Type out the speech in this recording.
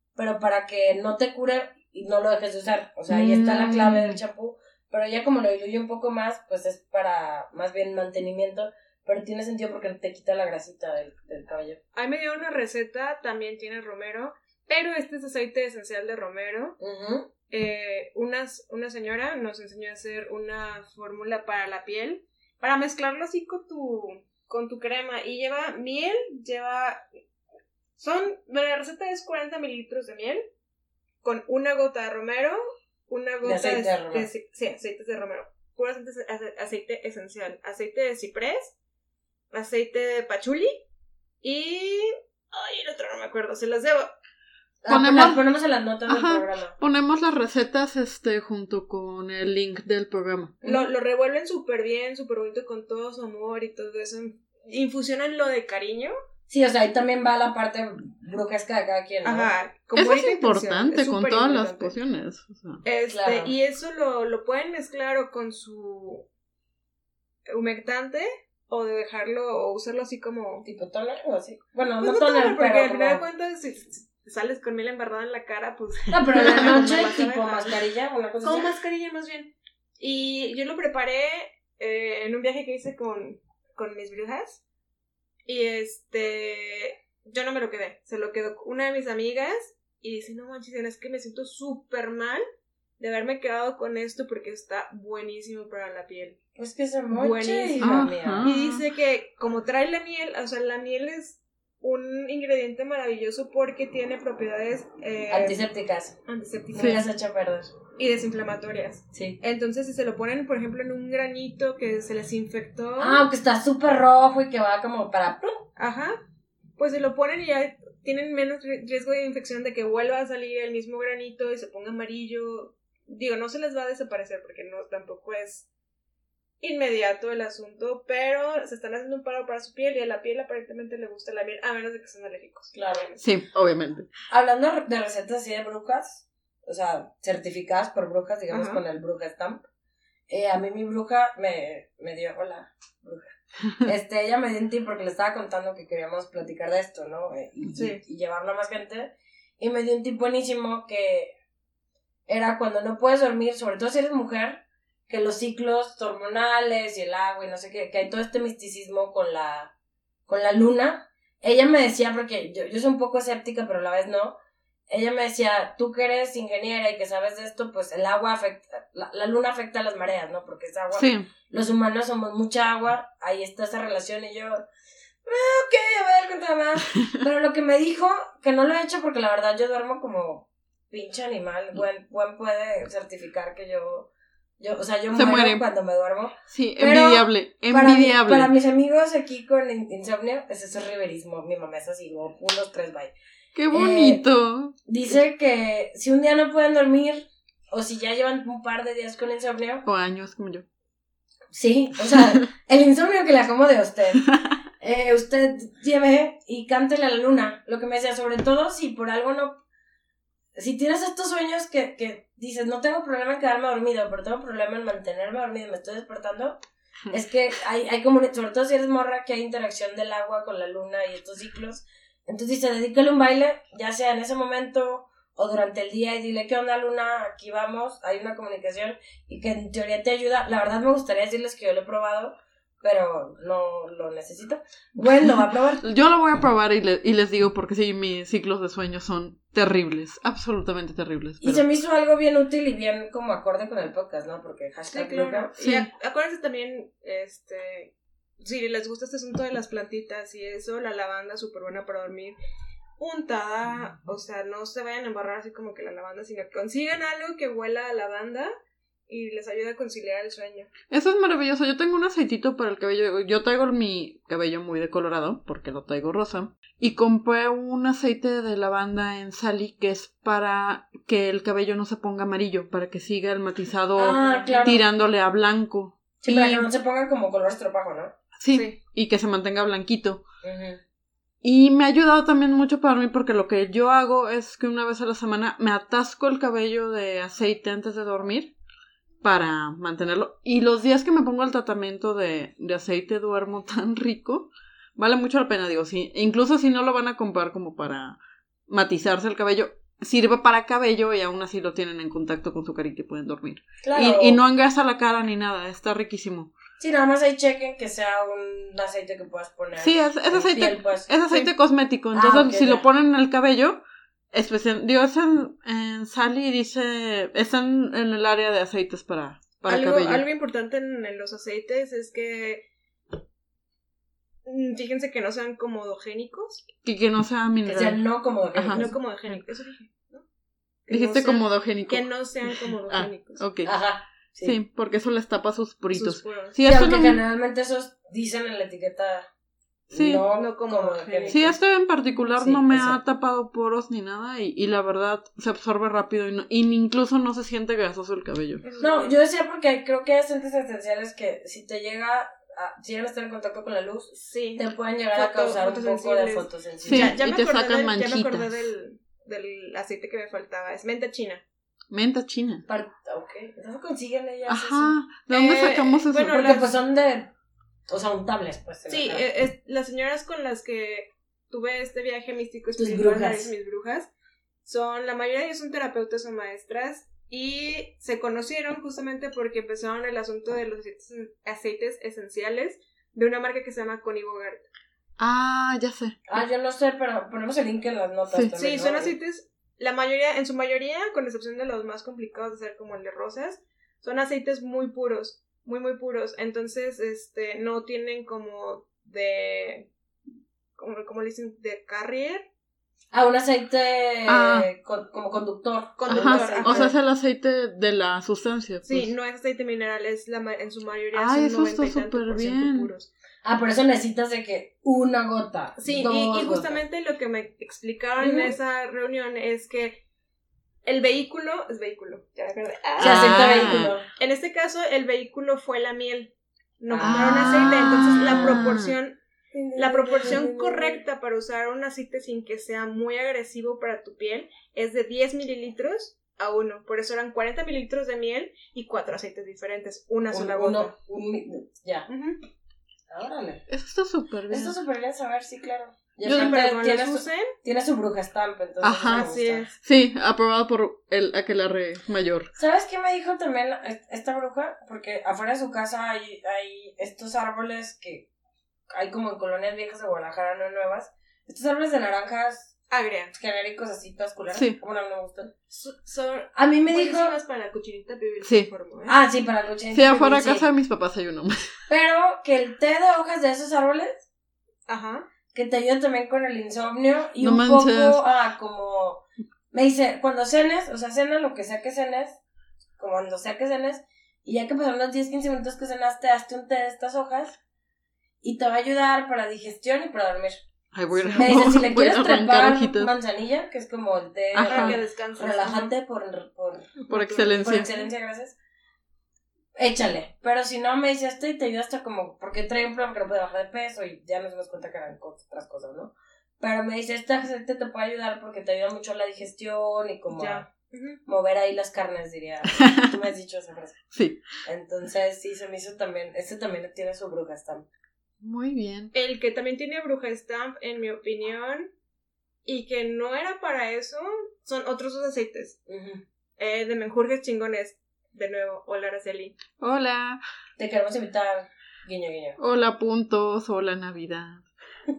pero para que no te cure y no lo dejes de usar. O sea, ahí está la clave Mm. del champú, pero ya como lo diluye un poco más, pues es para más bien mantenimiento, pero tiene sentido porque te quita la grasita del, del cabello. Ahí me dio una receta, también tiene romero, pero este es aceite esencial de romero. eh, unas, una señora nos enseñó a hacer una fórmula para la piel, para mezclarlo así con tu, con tu crema. Y lleva miel, lleva... Son, bueno, la receta es 40 mililitros de miel con una gota de romero, una gota aceite de romero. ci- sí, aceites de romero. Puro aceite, ace- aceite esencial. Aceite de ciprés, aceite de pachuli y... Ay, el otro no me acuerdo, se los debo. Ah, pues Ponemos- las ponemos en las notas Ajá. del programa. Ponemos las recetas este junto con el link del programa. Lo, lo revuelven súper bien, súper bonito con todo su amor y todo eso. Infusionan lo de cariño. Sí, o sea, ahí también va la parte brujesca de cada quien, ¿no? Ajá. con Eso es bonita intención, importante es con súper todas las importante. pociones. o sea. Este, Claro. Y eso lo, lo pueden mezclar o con su humectante o de dejarlo o usarlo así como... Tipo toner o así. Bueno, Pues no, no toner, toner, porque pero al final de como- cuentas si, si sales con miel embarrada en la cara, pues... No, pero en la noche, Como la tipo cara. mascarilla, una cosa Con así. mascarilla más bien. Y yo lo preparé eh, en un viaje que hice con, con mis brujas. Y este... Yo no me lo quedé, se lo quedó una de mis amigas y dice, no manches, Diana, es que me siento súper mal de haberme quedado con esto porque está buenísimo para la piel. Pues que se moche, Buenísimo. hija Ajá. mía. Y Ah. dice que como trae la miel, o sea, la miel es un ingrediente maravilloso porque tiene propiedades eh, Antisépticas. antisépticas Nunca se echa a perder. y desinflamatorias. Sí. Entonces, si se lo ponen, por ejemplo, en un granito que se les infectó, Ah, que está súper rojo y que va como para... ajá, pues se lo ponen y ya tienen menos ri- riesgo de infección de que vuelva a salir el mismo granito y se ponga amarillo. Digo, no se les va a desaparecer porque no tampoco es inmediato el asunto, pero se están haciendo un paro para su piel y a la piel aparentemente le gusta la miel, a menos de que sean alérgicos. Claro. Sí, obviamente. Hablando de recetas así de brujas, o sea, certificadas por brujas, digamos, Ajá. con el bruja stamp, eh, a mí mi bruja me, me dio, hola, bruja. Este, ella me dio un tip porque le estaba contando que queríamos platicar de esto, ¿no? Eh, y, Sí. y llevarlo a más gente. Y me dio un tip buenísimo que era cuando no puedes dormir, sobre todo si eres mujer, que los ciclos hormonales y el agua y no sé qué, que hay todo este misticismo con la, con la luna. Ella me decía, porque yo, yo soy un poco escéptica, pero a la vez no, ella me decía, tú que eres ingeniera y que sabes de esto, pues el agua afecta, la, la luna afecta a las mareas, ¿no? Porque es agua. Sí. Los humanos somos mucha agua, ahí está esa relación y yo, ah, ok, a ver, cuéntame más. Pero lo que me dijo, que no lo he hecho porque la verdad yo duermo como pinche animal. Buen, buen puede certificar que yo, yo o sea, yo Se muero muere. cuando me duermo. Sí, Pero envidiable, Para mi- envidiable. Para, mis amigos aquí con in- insomnio, ese es el riverismo. Mi mamá es así, como unos tres bye. Qué bonito. Dice que si un día no pueden dormir o si ya llevan un par de días con insomnio, O años como yo. sí, o sea, el insomnio que le acomode a usted, eh, usted lleve y cántele a la luna, lo que me decía, sobre todo si por algo no, si tienes estos sueños que, que dices, no tengo problema en quedarme dormido, pero tengo problema en mantenerme dormido y me estoy despertando. Es que hay, hay como, sobre todo si eres morra, que hay interacción del agua con la luna y estos ciclos. Entonces dice, dedícale un baile, ya sea en ese momento o durante el día y dile, ¿qué onda luna? Aquí vamos, hay una comunicación y que en teoría te ayuda. La verdad me gustaría decirles que yo lo he probado, pero no lo necesito. Bueno, lo va a probar. Yo lo voy a probar y, le- y les digo porque sí, mis ciclos de sueño son terribles, absolutamente terribles. Y pero- se me hizo algo bien útil y bien como acorde con el podcast, ¿no? Porque hashtag Sí, claro. Luca. Sí. Y ac- acuérdense también, este, si les gusta este asunto de las plantitas y eso, la lavanda es súper buena para dormir. Untada, o sea, no se vayan a embarrar así como que la lavanda, sino que consigan algo que huela a lavanda y les ayuda a conciliar el sueño. Eso es maravilloso. Yo tengo un aceitito para el cabello. Yo traigo mi cabello muy decolorado porque lo traigo rosa. Y compré un aceite de lavanda en Sally que es para que el cabello no se ponga amarillo, para que siga el matizado Ah, claro. tirándole a blanco. Sí, y, para que no se ponga como color estropajo, ¿no? sí, Sí. y que se mantenga blanquito. Y me ha ayudado también mucho para mí porque lo que yo hago es que una vez a la semana me atasco el cabello de aceite antes de dormir para mantenerlo. Y los días que me pongo el tratamiento de, de aceite duermo tan rico, vale mucho la pena, digo, sí, incluso si no lo van a comprar como para matizarse el cabello, sirve para cabello y aún así lo tienen en contacto con su carita y pueden dormir. Claro. Y, y no engasa la cara ni nada, está riquísimo. Sí, nada más ahí chequen que sea un aceite que puedas poner. Sí, es, es en aceite piel, pues. Es aceite cosmético, Ah, entonces ok, si ya. lo ponen en el cabello, especial, digo, es pues en, en Sally dice, están en el área de aceites para, para algo, cabello. algo importante en, en los aceites es que mm, fíjense que no sean comodogénicos, Que, que no sea Que sea mineral. no como de Ajá. no comodogénicos, eso dije, ¿no? Que Ah, Dijiste no sean- comodogénico. Ah, que no sean comodogénicos. Ok. Ajá. sí. ah, Sí. porque eso les tapa sus sus puritos. poros. Sí, Sí, eso aunque no- generalmente esos dicen en la etiqueta Sí. no, No como como, Angélica. Sí, este en particular pues, Sí, no me o sea- ha tapado poros ni nada y, y la verdad se absorbe rápido y, no- y incluso no se siente grasoso el cabello. No, yo decía porque creo que hay aceites esenciales que si te llega a, si llegan a estar en contacto con la luz, Sí. te pueden llegar a Foto- causar un poco de fotosensibles. Sí, fotosensibilidad. y te acordé sacan del- Ya me acordé manchitas. del, del aceite que me faltaba. Es menta china. Menta china. Par- Ok, entonces consiguen ellas eso. Ajá. ¿De dónde Eh, sacamos eso? bueno, Porque las- pues son de, o sea, untables, pues. se Sí, las- eh, es- las señoras con las que tuve este viaje místico Tus espiritual, brujas. las- mis brujas, son, la mayoría de ellas son terapeutas o maestras y se conocieron justamente porque empezaron el asunto de los aceites, aceites esenciales de una marca que se llama Connie Bogart. Ah, ya sé. Ah, yo no sé, pero ponemos el link en las notas. Sí. también, Sí, ¿no? son aceites, la mayoría, en su mayoría, con excepción de los más complicados de hacer como el de rosas, son aceites muy puros, muy muy puros. Entonces, este, no tienen como de, como, como le dicen, de carrier, Ah, un aceite Ah. eh, con- como conductor. Conductor, Ajá. ajá. O sea, es el aceite de la sustancia. Sí, pues. no es aceite mineral, es la ma- en su mayoría Ah, son eso 90 y está tanto súper por ciento bien. puros. Ah, por eso necesitas de que una gota. Sí, dos y, y gotas. justamente lo que me explicaron en Ujú. esa reunión es que el vehículo es vehículo, ya me acordé. Se Ah, acepta Ah. vehículo. En este caso, el vehículo fue la miel. No compraron Ah. aceite, entonces la proporción, la proporción correcta para usar un aceite sin que sea muy agresivo para tu piel es de 10 mililitros a 1. Por eso eran 40 mililitros de miel y cuatro aceites diferentes, una Un- sola uno- gota. un mi- ya. Ujú. Órale. Eso está súper bien. Esto es súper bien saber, sí, claro. Y Yo Sí, aparte pero como tiene, los su, usen, tiene su bruja estampa, entonces. Ajá. me así gusta. es. Sí, aprobado por el aquelarre mayor. ¿Sabes qué me dijo también la- es- esta bruja? Porque afuera de su casa hay, hay estos árboles que hay como en colonias viejas de Guadalajara, no nuevas. Estos árboles de naranjas Agria. genéricos así, todas culeras. Sí. Bueno, no me gustan. So- Son A mí me dijo... buenísimas para la cochinita pibil, Sí. te informo, ¿eh? Ah, sí, para la lucha. Sí, afuera de independiente, casa de mis papás hay uno. sí. Pero que el té de hojas de esos árboles, Ajá. que te ayuda también con el insomnio y No un manches. poco a como... Me dice, cuando cenes, o sea, cena lo que sea que cenes, como cuando sea que cenes, y ya que pasaron los 10, 15 minutos que cenaste, hazte un té de estas hojas y te va a ayudar para digestión y para dormir. Ay, voy a ir a- Me dice, si voy le a quieres ir a trepar arrancar hojitas manzanilla, que es como el té Ajá. Para que rela- descanses. relajante por, por, por por Pues excelencia. excelencia, gracias, échale. Pero si no, me dice esto y te ayuda hasta como, porque trae un plan que no puede bajar de peso y ya nos dimos cuenta que eran co- otras cosas, ¿no? Pero me dice, esta aceite te puede ayudar porque te ayuda mucho a la digestión y como Ya. a Ujú. mover ahí las carnes, diría. Tú me has dicho esa frase. Sí. Entonces, sí, se me hizo también. Este también tiene su bruja stamp. Muy bien. El que también tiene bruja stamp, en mi opinión, y que no era para eso, son otros dos aceites. Ujú. eh, de menjurjes chingones. De nuevo, hola Araceli. Hola. Te queremos invitar, guiño, guiño. Hola puntos. Hola Navidad.